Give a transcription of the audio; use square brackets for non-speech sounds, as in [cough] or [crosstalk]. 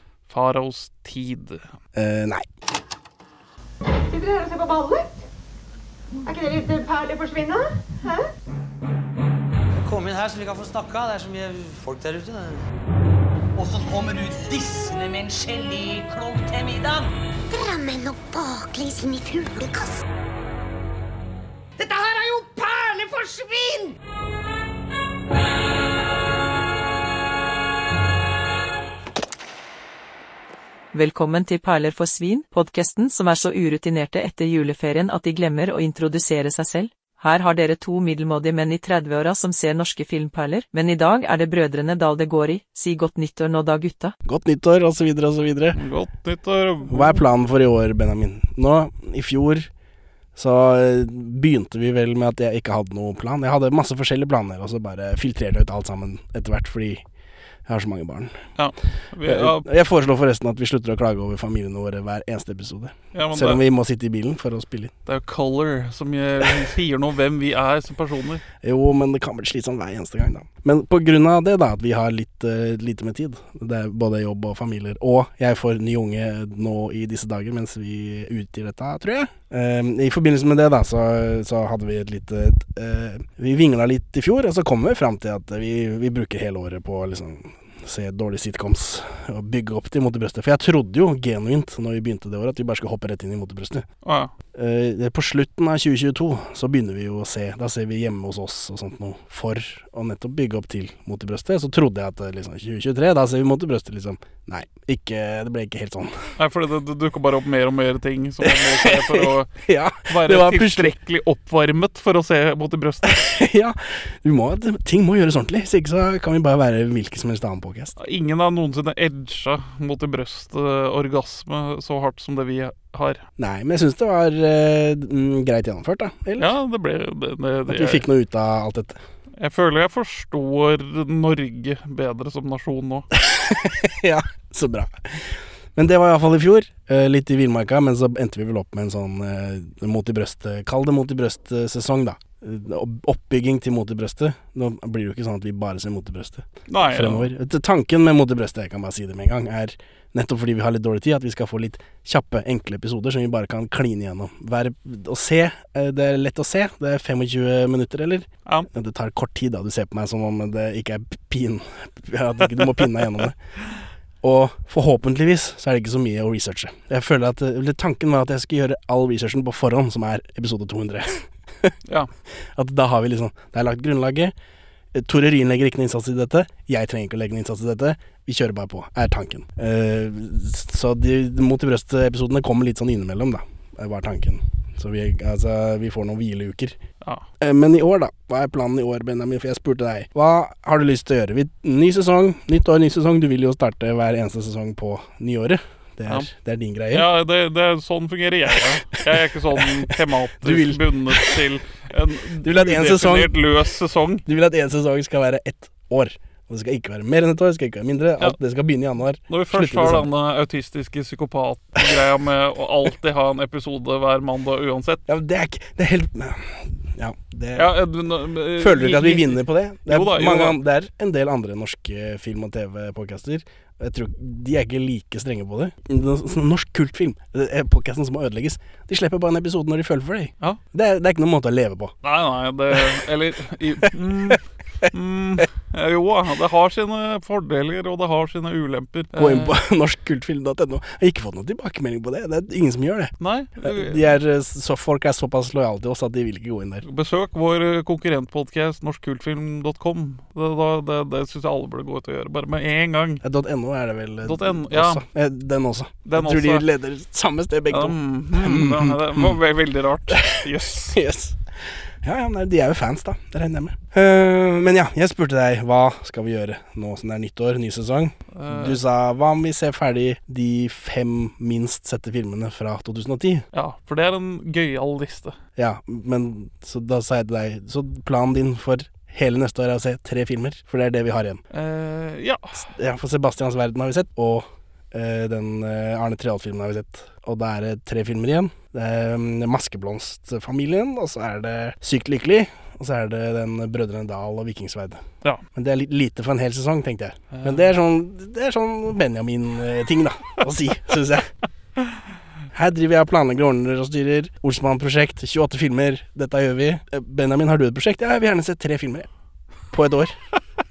Faraos tid. eh, nei. Sitter dere her og ser på ballet? Er ikke det litt perlig forsvinne? Hæ? Kom inn her så vi kan få snakka. Det er så mye folk der ute. Og så kommer du dissende med en geléklump til middag. Drammen og baklengs inn i fuglekassen. Velkommen til Perler for svin, podkasten som er så urutinerte etter juleferien at de glemmer å introdusere seg selv. Her har dere to middelmådige menn i 30-åra som ser norske filmperler, men i dag er det brødrene Dahl det går i. Si godt nyttår nå da, gutta. Godt nyttår, osv., osv. Godt nyttår. Hva er planen for i år, Benjamin? Nå, i fjor, så eh, begynte vi vel med at jeg ikke hadde noen plan. Jeg hadde masse forskjellige planer, og så bare filtrerte jeg ut alt sammen etter hvert, fordi jeg har så mange barn. Ja, vi, ja, Jeg jeg foreslår forresten at vi slutter å klage over familiene våre hver eneste episode. ja, men Selv om det, vi må sitte i bilen for å spille inn. det er jo color som gjør- sier noe om hvem vi er som personer. Jo, men det kan bli slitsomt hver eneste gang, da. Men på grunn av det, da, at vi har litt eh, lite med tid, det er både jobb og familier, og jeg får ny unge eh, nå i disse dager mens vi utgir dette, tror jeg. Eh, I forbindelse med det, da, så, så hadde vi et lite eh, Vi vingla litt i fjor, og så kom vi fram til at vi, vi bruker hele året på å liksom se dårlige sitcoms og bygge opp til motebrøstet. For jeg trodde jo genuint når vi begynte det året, at vi bare skulle hoppe rett inn i motebrøstet. Å, ja. Eh, På slutten av 2022 så begynner vi jo å se, da ser vi hjemme hos oss og sånt noe, for å nettopp bygge opp til Mot i brøstet. Så trodde jeg at eh, liksom 2023, da ser vi Mot i brøstet, liksom. Nei, ikke, det ble ikke helt sånn. [laughs] Nei, fordi det, det dukker bare opp mer og mer ting som man må se for å ja, Det være var plutselig- tilstrekkelig oppvarmet for å se mot i brøstet. ja. Du må, ting må gjøres ordentlig, hvis ikke så kan vi bare være hvilken som helst annen podcast. Ingen har noensinne edga mot i brøstet-orgasme så hardt som det vi har. Nei, men jeg syns det var eh, mm, greit gjennomført, da. Eller? Ja, det ble det, det, det, At vi fikk noe ut av alt dette. Jeg føler jeg forstår Norge bedre som nasjon nå. [laughs] Så bra. Men det var iallfall i fjor. eh, Litt i villmarka, men så endte vi vel opp med en sånn eh, mot i brøstet Kall det mot i brøst-sesong, da. Eh, opp- Oppbygging til mot i brøstet. Nå blir det jo ikke sånn at vi bare ser mot i brøstet Nei, fremover. Eh, Tanken med mot i brøstet, jeg kan bare si det med en gang, er nettopp fordi vi har litt dårlig tid, at vi skal få litt kjappe, enkle episoder som vi bare kan kline gjennom. Hver, å se, eh, det er lett å se. Det er 25 minutter, eller? Ja. Det tar kort tid, da. Du ser på meg som om det ikke er pin... At ikke du må pinne deg gjennom det. Og forhåpentligvis så er det ikke så mye å researche. Jeg føler at eller Tanken var at jeg skulle gjøre all researchen på forhånd, som er episode 200. Ja. At da har vi liksom Det er lagt grunnlaget. Eh, Tore Ryen legger ikke noen innsats i dette. Jeg trenger ikke å legge noen innsats i dette. Vi kjører bare på, er tanken. Eh, så de de Mot i brøstet-episodene kommer litt sånn innimellom, da. Det var tanken. Så vi, altså, vi får noen hvileuker. ja. Eh, Men i år, da. Hva er planen i år, Benjamin? For jeg spurte deg. Hva har du lyst til å gjøre? Vi- Ny sesong, nytt år, ny sesong. Du vil jo starte hver eneste sesong på nyåret. Det er, Ja. det er din greie. ja det, det, er- sånn fungerer jeg. Ja. Jeg er ikke [laughs] sånn Du vil- tematisk bundet til en Du vil at en sesong- udefinert løs sesong. Du vil at én sesong skal være ett år. Og det skal ikke være mer enn et år, det skal ikke være mindre. Ja. Alt det skal begynne i januar. Når vi først Slutter i har desember. denne autistiske psykopat-greia med å alltid ha en episode hver mandag uansett Ja, men det er ikke Det er helt Ja, det ja, eh, du, nå- Føler du ikke at vi vinner på det? Det er, Jo da, jo mange, da. an- det er en del andre norske film- og TV-podcaster. Jeg tror De er ikke like strenge på det. Sånn Norsk kultfilm, det er podcasten som må ødelegges, de slipper bare en episode når de føler for det. Ja. Det, er, det er ikke noen måte å leve på. Nei, nei, det Eller i, mm, mm, Jo da, det har sine fordeler, og det har sine ulemper. Gå inn på Eh, [laughs] norskkultfilm.no. Jeg har ikke fått noen tilbakemelding på det. Det er ingen som gjør det. Nei. eh, De er, så folk er såpass lojale til oss at de vil ikke gå inn der. Besøk vår eh, konkurrentpodkast norskkultfilm.com. Det, det, det, det syns jeg alle burde gå ut og gjøre, bare med en gang. Ja, .no er det vel eh, Dot N, ja. også. Eh, Den også. Den jeg tror også. de leder samme sted, begge to. Um, mm, det, det var ve veldig rart. Jøss. Yes. [laughs] Yes. Ja, ja, nei, de er jo fans, da. Det regner jeg med. Eh, men ja, jeg spurte deg hva skal vi gjøre nå som det er nyttår, ny sesong. Eh, Du sa hva om vi ser ferdig de fem minst sette filmene fra 2010? Eh, ja, for det er en gøyal liste. Ja, men så da sa jeg til deg Så planen din for hele neste år er å se tre filmer, for det er det vi har igjen. Eh, ja. Ja, for Sebastians verden har vi sett, og eh, den eh, Arne Treholt-filmen har vi sett. Og da er det tre filmer igjen. Det er mm, Maskeblomstfamilien, og så er det Sykt lykkelig, og så er det den Brødrene Dal og Vikingsverd. Ja. Men det er litt lite for en hel sesong, tenkte jeg. Men det er sånn, det er sånn Benjamin-ting, da, å [laughs] si, syns jeg. Her driver jeg og planlegger ordner og styrer. Olsmann-prosjekt, 28 filmer. Dette gjør vi. Eh, Benjamin, har du et prosjekt? Ja, jeg vil gjerne se tre filmer. På et år.